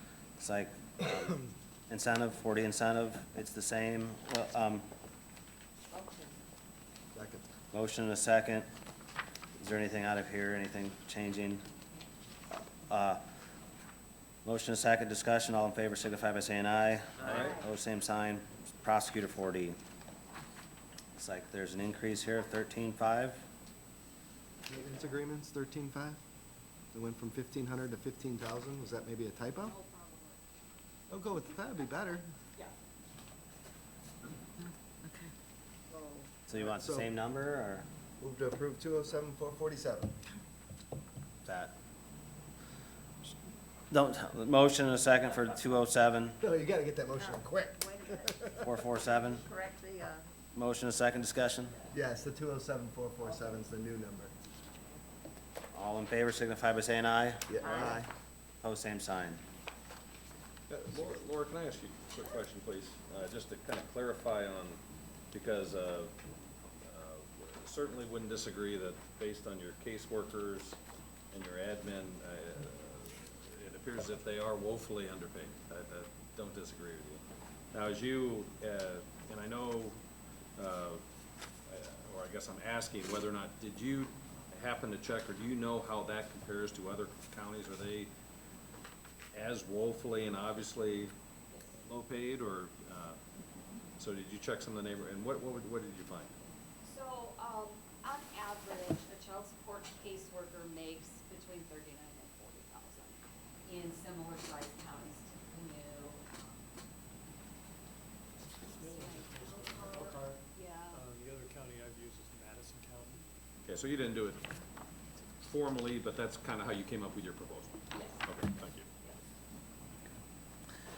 it's like um, incentive, forty incentive, it's the same, well, um, Motion. Second. Motion and a second. Is there anything out of here, anything changing? Uh, Motion and a second, discussion, all in favor signify by saying aye. Aye. Oh, same sign. Prosecutor four D. It's like there's an increase here of thirteen-five. Maintenance agreements, thirteen-five? It went from fifteen hundred to fifteen thousand, was that maybe a typo? Oh, probably. Oh, go with, that'd be better. Yeah. So, So you want the So- same number, or Move to approve two oh seven four forty-seven. is that? Don't, motion and a second for two oh seven, No, you gotta get that motion in quick. Wait a minute, four four seven. correct the, uh, Motion and a second, discussion. Yes, the two oh seven four four seven's the new number. All in favor signify by saying aye. Yeah, aye. Aye. Oh, same sign. Uh, Laura, Laura, can I ask you a quick question, please? Uh, Just to kind of clarify on, because uh, uh, certainly wouldn't disagree that based on your caseworkers and your admin, uh, it appears that they are woefully underpaid. I I don't disagree with you. Now, as you, uh, and I know, uh, I- or I guess I'm asking whether or not, did you happen to check, or do you know how that compares to other counties? Are they as woefully and obviously low paid, or, uh, so did you check some of the neighbor, and what, what, would- what did you find? So, um, on average, a child support caseworker makes between thirty-nine and forty thousand in similar sized counties to Canoe. um, Elkhart, Yeah, uh, the other county I've used is Madison County. Okay, so you didn't do it formally, but that's kind of how you came up with your proposal? yes, Okay, thank you. yes.